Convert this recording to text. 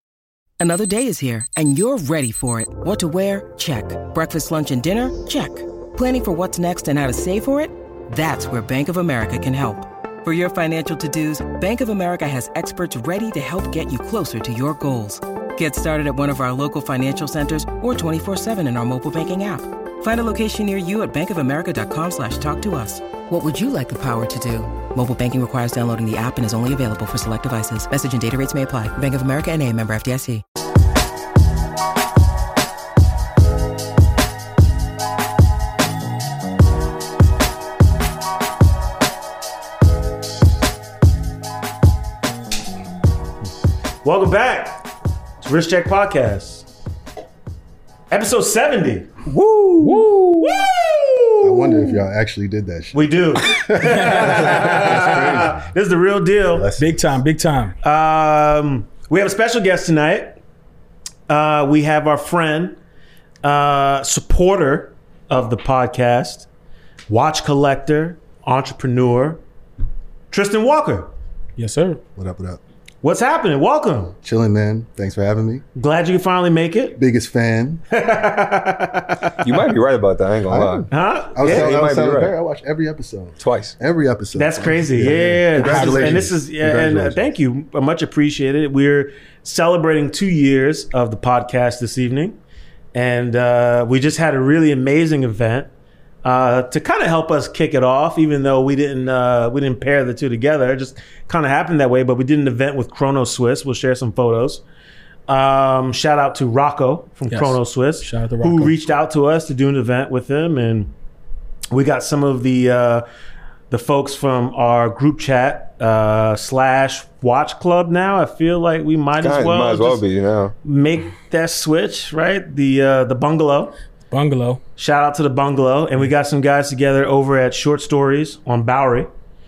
Another day is here, and you're ready for it. What to wear? Check. Breakfast, lunch, and dinner? Check. Planning for what's next and how to save for it? That's where Bank of America can help. For your financial to dos, Bank of America has experts ready to help get you closer to your goals. Get started at one of our local financial centers or 24-7 in our mobile banking app. Find a location near you at bankofamerica.com slash talk to us. What would you like the power to do? Mobile banking requires downloading the app and is only available for select devices. Message and data rates may apply. Bank of America and a member FDIC. Welcome back to Rich Check Podcast, episode seventy. Woo! Woo! Woo! I wonder if y'all actually did that shit. we do. this is the real deal. Big time, big time. Um, we have a special guest tonight. Uh, we have our friend, uh, supporter of the podcast, watch collector, entrepreneur, Tristan Walker. yes, sir. What up, what up? What's happening? Welcome. Chilling, man. Thanks for having me. Glad you could finally make it. Biggest fan. You might be right about that. I ain't gonna lie. Huh? I was Yeah. telling, you I, might was be telling right. Perry, I watch every episode. Twice. Every episode. That's um, crazy. Yeah. Congratulations. And this is yeah, and uh, Congratulations. thank you. Uh, Much appreciated. We're celebrating two years of the podcast this evening. And uh, we just had a really amazing event uh, to kind of help us kick it off, even though we didn't uh, we didn't pair the two together. It just kind of happened that way. But we did an event with Chrono Swiss. We'll share some photos. Um, shout out to Rocco from Yes. Chrono Swiss, Shout out to who Rocco. reached out to us to do an event with him, and we got some of the uh, the folks from our group chat uh, slash watch club. Now I feel like we might Guys, as well, might as well just be, you know. make that switch, right? The uh, the bungalow. Bungalow. Shout out to the bungalow, and we got some guys together over at Short Stories on Bowery,